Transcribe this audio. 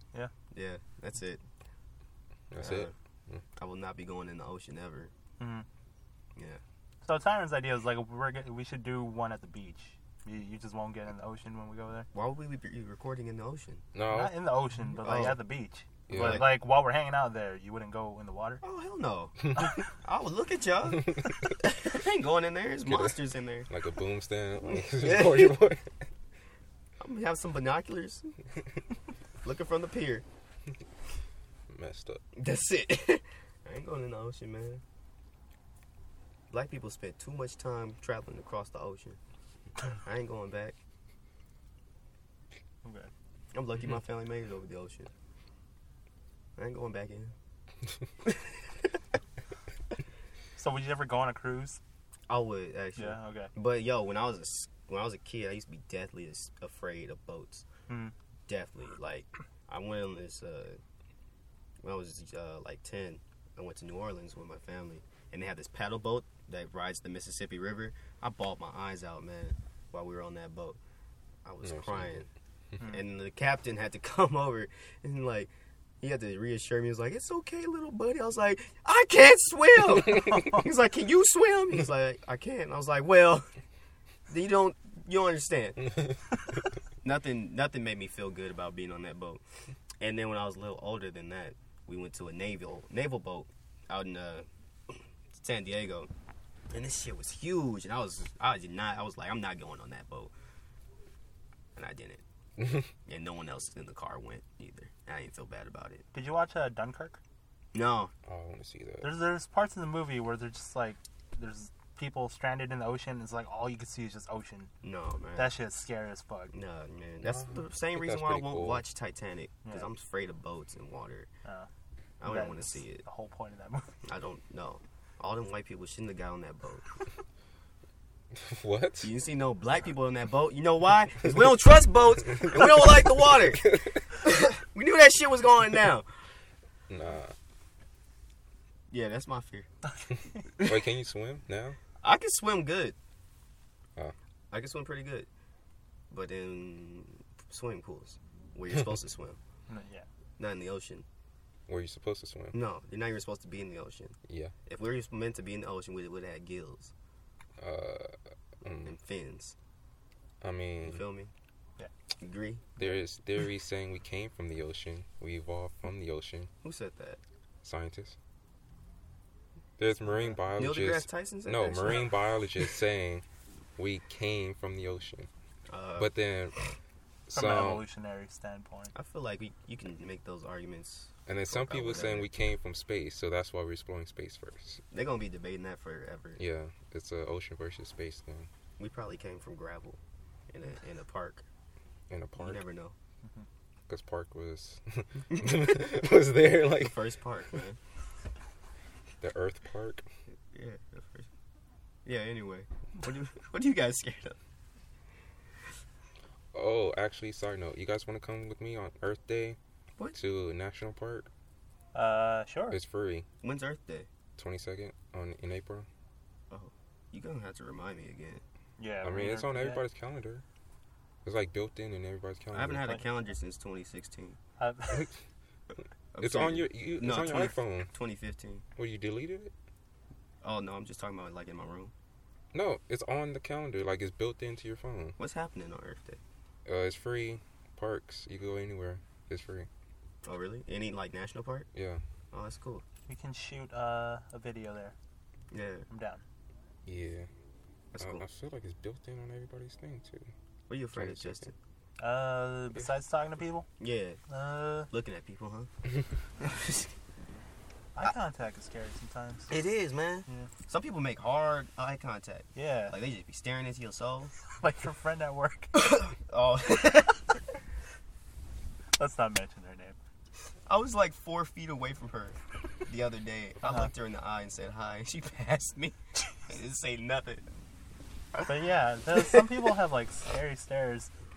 Yeah. Yeah, that's it. That's Uh, it. I will not be going in the ocean ever. mhm. Yeah. so. Tyron's idea is like we're g- we should do one at the beach. You, you just won't get in the ocean when we go there. Why would we be recording in the ocean? No. Not in the ocean, but like Oh. at the beach. Yeah. But like while we're hanging out there, you wouldn't go in the water. Oh hell no! I would look at y'all. I ain't going in there. There's Get it. monsters in there. Like a boom stand. Like, Yeah. for your boy. I'm gonna have some binoculars. Looking from the pier. Messed up. That's it. I ain't going in the ocean, man. Black people spend too much time traveling across the ocean. I ain't going back. I'm good. I'm lucky my family made it over the ocean. I ain't going back in. So would you ever go on a cruise? I would actually. Yeah. Okay. But yo, when I was a, s- when I was a kid, I used to be deathly as- afraid of boats. Mm. Deathly, like I went on this uh, when I was uh, like ten. I went to New Orleans with my family, and they had this paddle boat that rides the Mississippi River. I bawled my eyes out, man, while we were on that boat. I was Yeah, I seen crying, Mm. and the captain had to come over and like. He had to reassure me. He was like, "It's okay, little buddy." I was like, "I can't swim." He's like, "Can you swim?" He's like, "I can't." I was like, "Well, you don't you don't understand. nothing nothing made me feel good about being on that boat. And then when I was a little older than that, we went to a naval naval boat out in uh, San Diego. And this shit was huge and I was I did not I was like I'm not going on that boat. And I didn't. and no one else in the car went either. And I didn't feel bad about it. Did you watch uh, Dunkirk? No. Oh, I want to see that. There's there's parts in the movie where they're just like there's people stranded in the ocean. It's like all you can see is just ocean. No, man. That shit's scary as fuck. no, man. That's the think same reason that's why I pretty won't cool. watch Titanic because Yeah. I'm afraid of boats and water. Uh, I don't that want to is see it. The whole point of that movie. I don't know. All them white people shouldn't have got on that boat. what? You didn't see no black people on that boat. You know why? Because we don't trust boats and we don't like the water. we knew that shit was going down. Nah. Yeah, that's my fear. Wait, can you swim now? I can swim good. Oh. I can swim pretty good. But in swimming pools where you're supposed to swim, No, yeah. not in the ocean. Where you supposed to swim? No, you're not even supposed to be in the ocean. Yeah. If we were meant to be in the ocean, we would have had gills Uh, mm, and fins. I You mean, feel me? Yeah. Agree? there is theories saying we came from the ocean. We evolved from the ocean. Who said that? Scientists. There's marine Neil deGrasse biologists. Tyson said No, that shit? marine biologists saying we came from the ocean. Uh, But then From an some, evolutionary standpoint. I feel like we, you can make those arguments. and then some about people saying whatever. we came from space, so that's why we're exploring space first. They're gonna be debating that forever. Yeah, it's a ocean versus space thing We probably came from gravel in a in a park. in a You park never know. because park was was there The like first park, man. the Earth Park. Yeah, the first. Yeah. Anyway, what do what are you guys scared of? Oh, actually, side note, you guys want to come with me on Earth Day What? to a national park? Uh, sure. It's free, When's Earth Day? twenty second on in April. You gonna have to remind me again. Yeah. I mean, we it's are- on yeah. everybody's calendar. It's like built in in everybody's calendar. I haven't had a Like- calendar since 2016. Uh, I'm It's serious. on your. You, it's No, on your 20 iPhone. 2015. Well, you deleted it. Oh no, I'm just talking about like in my room. No, it's on the calendar. Like it's built into your phone. What's happening on Earth Day? Uh, it's free. Parks, you go anywhere. It's free. Oh really? Any like national park? Yeah. Oh, that's cool. We can shoot uh, a video there. Yeah, I'm down. Yeah. that's I, cool. I feel like it's built in on everybody's thing too. What are you afraid I of, see. Justin? Uh, besides talking to people, Yeah, uh, looking at people, huh? eye contact is scary sometimes. it is, man. Yeah. Some people make hard eye contact. Yeah, Like they just be staring into your soul. like your friend at work. Oh, Let's not mention their name. I was like four feet away from her the other day. I Uh-huh. looked her in the eye and said hi, and she passed me. I didn't say nothing. But yeah, there's- some people have like scary stares.